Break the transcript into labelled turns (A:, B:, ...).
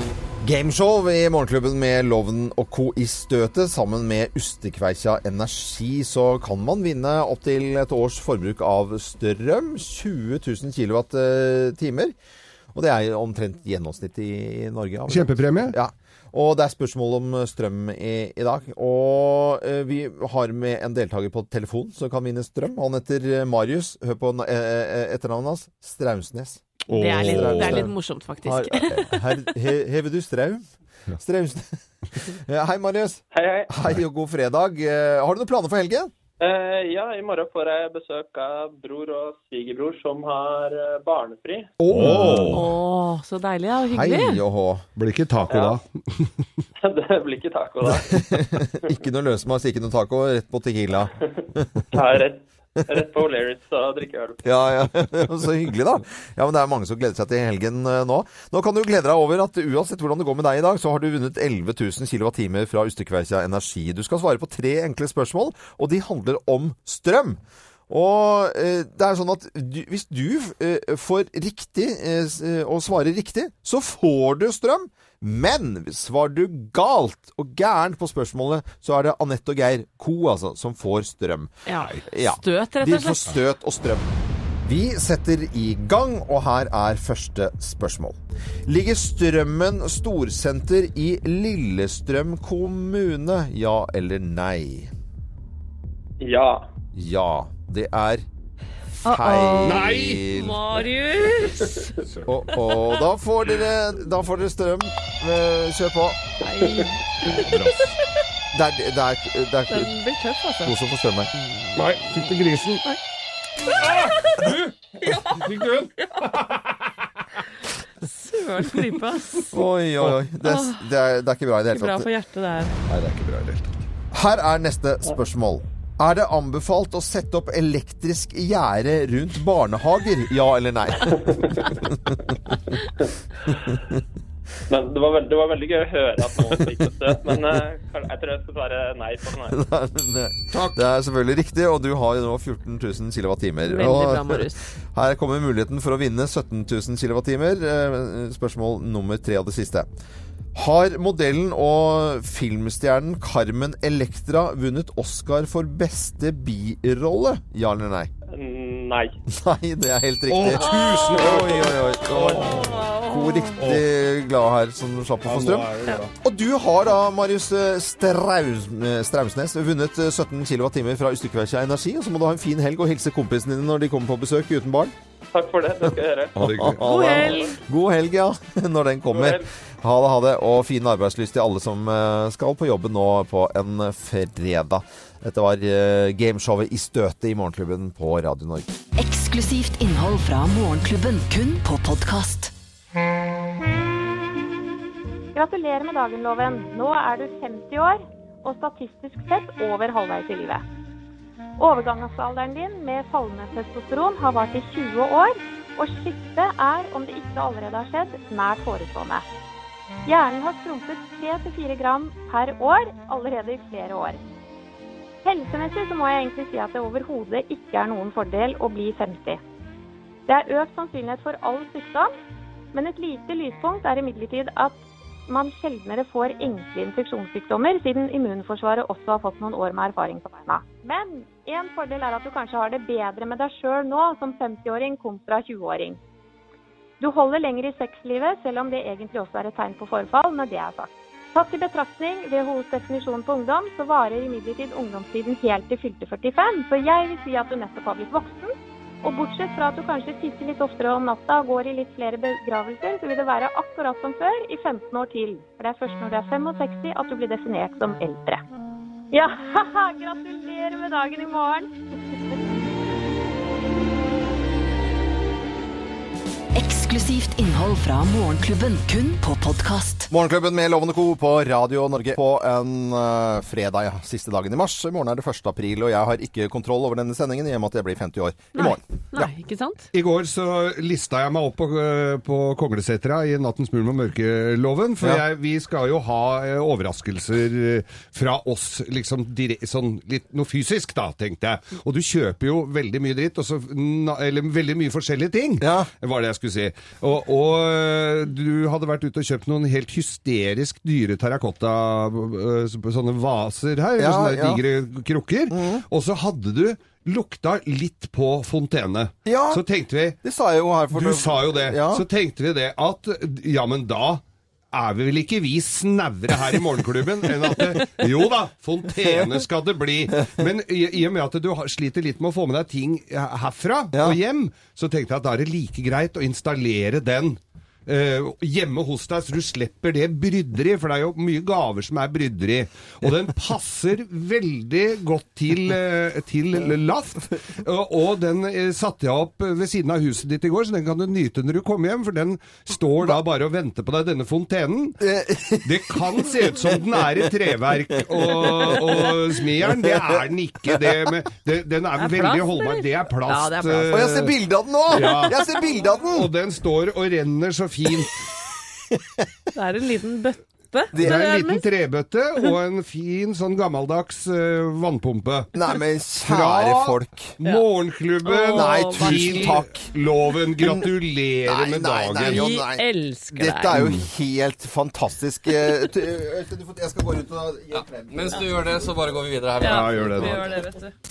A: Gameshow i Morgenklubben med Loven og co. i støtet. Sammen med Ustekveikja Energi så kan man vinne opptil et års forbruk av strøm. 20 000 kilowattimer. Og det er jo omtrent gjennomsnittet i Norge. har vi det?
B: Kjempepremie.
A: Ja. Og det er spørsmål om eh, strøm i, i dag. Og eh, vi har med en deltaker på telefon som kan vinne strøm. Han heter eh, Marius. Hør på na- eh, eh, etternavnet hans. Strausnes.
C: Det er litt, det
A: Åh.
C: er litt morsomt,
A: Har, eh,
C: faktisk.
A: her, he, hever du straum? Strausnes. Eh, Hei, Marius.
D: Hei, hei.
A: Hei og god fredag. Eh, Har du noen planer for helgen?
E: Eh, ja, i morgen får jeg besøk av bror og svigerbror som har eh, barnefri.
B: Åh!
C: Å, så deilig ja, og hyggelig.
A: Hei og hå.
B: Blir ikke taco
E: Ja.
B: da.
E: det blir ikke taco, da.
A: Ikke noe løsmas, ikke noe taco, rett på Tequila.
E: Ja, rett, rett på O'Learys og drikke øl.
A: Ja, ja, Så hyggelig, da. Ja, men Det er mange som gleder seg til helgen eh, nå. Nå kan du glede deg over at uansett hvordan det går med deg i dag, så har du vunnet 11 000 kWh fra Ustekveikja Energi. Du skal svare på tre enkle spørsmål, og de handler om strøm. Og eh, det er sånn at du, hvis du eh, får riktig eh, s- eh, og svarer riktig, så får du strøm. Men svarer du galt og gærent på spørsmålet, så er det Anette og Geir Co. altså, som får strøm.
C: Ja.
A: Ja.
C: Støt, rett
A: De
C: og
A: får
C: slett.
A: støt og strøm. Vi setter i gang, og her er første spørsmål. Ligger Strømmen storsenter i Lillestrøm kommune? Ja eller nei?
E: Ja.
A: Ja. Det er feil.
C: Marius!
A: Og, og da, får dere, da får dere strøm. Eh, Kjør på.
C: Nei,
A: Det er, det er, det er
C: den blir tøff, altså.
A: noe som får strøm her.
B: Nei, fikk du grisen?
F: Fikk du den?
C: Søren klype, ass.
A: Oi, oi, oi. Det, er- det, er, det er ikke bra i det
C: Ikke
A: hele
C: bra
A: tatt.
C: for hjertet, det her.
B: Nei, det er ikke bra i det hele tatt.
A: Her er neste spørsmål. Er det anbefalt å sette opp elektrisk gjerde rundt barnehager? Ja eller nei?
E: Men det var, veld, det var veldig gøy å høre at noen fikk det støt, men eh, kan- jeg tror jeg skal svare nei på den her.
A: Det er selvfølgelig riktig, og du har jo nå 14 000 kilowattimer.
C: Veldig bra, Marius.
A: Her kommer muligheten for å vinne 17 000 kilowattimer. Eh, Spørsmål nummer tre av det siste. Har modellen og filmstjernen Carmen Electra vunnet Oscar for beste birolle? Ja eller nei?
E: Nei.
A: Nei, det er helt riktig. Oi, oi, oi. Det var to riktig glade her som slapp å få strøm. Og du har da, Marius eh, Straus, eh, Strausnes, vunnet eh, 17 kWh fra Ustykkeverkja Energi. Og så må du ha en fin helg og hilse kompisene dine når de kommer på besøk uten barn.
E: Takk for det. Det skal jeg gjøre.
B: Ha det hyggelig.
C: God helg!
A: God helg, ja. Når den
E: God
A: kommer.
E: helg.
A: Ha det, ha det. Og fin arbeidslyst til alle som eh, skal på jobben nå på en fredag. Dette var eh, gameshowet I støtet i Morgenklubben på Radio Norge.
G: Eksklusivt innhold fra Morgenklubben, kun på podkast.
D: Gratulerer med dagen, Loven. Nå er du 50 år, og statistisk sett over halvveis i livet. Overgangsalderen din med fallende testosteron har vart i 20 år, og skiftet er, om det ikke allerede har skjedd, nært forestående. Hjernen har skrumpet 3-4 gram per år allerede i flere år. Helsemessig så må jeg egentlig si at det overhodet ikke er noen fordel å bli 50. Det er økt sannsynlighet for all sykdom, men et lite lyspunkt er imidlertid at man sjeldnere får enkle infeksjonssykdommer, siden immunforsvaret også har fått noen år med erfaring på beina. Men en fordel er at du kanskje har det bedre med deg sjøl nå som 50-åring kontra 20-åring. Du holder lenger i sexlivet, selv om det egentlig også er et tegn på forfall, når det er sagt. Tatt i betraktning WHOs definisjon på ungdom, så varer imidlertid ungdomstiden helt til fylte 45, så jeg vil si at du nettopp har blitt voksen. Og bortsett fra at du kanskje tisser litt oftere om natta og går i litt flere begravelser, så vil det være akkurat som før i 15 år til. For det er først når du er 65 at du blir definert som eldre. Ja, haha, gratulerer med dagen i morgen!
G: Eksklusivt innhold fra Morgenklubben, kun på podkast.
A: Morgenklubben med Lovende Co. på Radio Norge på en eh, fredag, ja. Siste dagen i mars. I morgen er det 1. april, og jeg har ikke kontroll over denne sendingen i og med at jeg blir 50 år i morgen.
C: Nei, ikke sant?
B: I går så lista jeg meg opp på, eh, på Konglesetra i Nattens mulm og mørkeloven, for
A: Ja.
B: jeg, vi skal jo ha eh, overraskelser eh, fra oss, liksom dire, sånn litt noe fysisk da, tenkte jeg. Og du kjøper jo veldig mye dritt, og så, na- eller veldig mye forskjellige ting,
A: Ja.
B: var det jeg skulle si. Og, og eh, du hadde vært ute og kjøpt noen helt hysterisk dyre terrakotta, eh, sånne vaser her,
A: Ja,
B: sånne der
A: ja.
B: digre krukker,
A: Mm.
B: og så hadde du lukta litt på fontene.
A: Ja.
B: Så tenkte vi,
A: Det sa jeg jo her for
B: du sa jo det.
A: Ja.
B: Så tenkte vi det at ja, men da er vi vel ikke vi snevre her i morgenklubben enn at det, jo da, fontene skal det bli. Men i, i og med at du har- sliter litt med å få med deg ting herfra
A: Ja.
B: og hjem, så tenkte jeg at da er det like greit å installere den. eh, hjemme hos deg, så du slipper det bryderi, for det er jo mye gaver som er bryderi. Og den passer veldig godt til, eh, til laft. Eh, Og den eh, satte jeg opp ved siden av huset ditt i går, så den kan du nyte når du kommer hjem, for den står da bare og venter på deg, denne fontenen. Det kan se ut som den er i treverk og, og smijern. Det er den ikke. Det, men det, den er,
A: Det er plast,
B: veldig holdbar.
A: eller?
B: Det er plast.
A: Ja, det er plast.
B: eh,
A: Å, jeg ser bilde av den nå! Jeg ser bilde av den!
B: Og den står og renner så fint.
C: Det er en liten bøtte.
B: Det er en liten
C: nærmest.
B: trebøtte og en fin sånn gammeldags eh, vannpumpe.
A: Nei, men kjære folk.
B: Fra Morgenklubben
A: Åh, Nei,
B: til
A: tusen takk.
B: loven. Gratulerer med dagen.
A: Dette er jo helt fantastisk. eh, t- eh, Jeg skal gå rundt og gi en klem.
H: Mens du gjør det, så bare går vi videre her.
A: Ja, gjør det, da.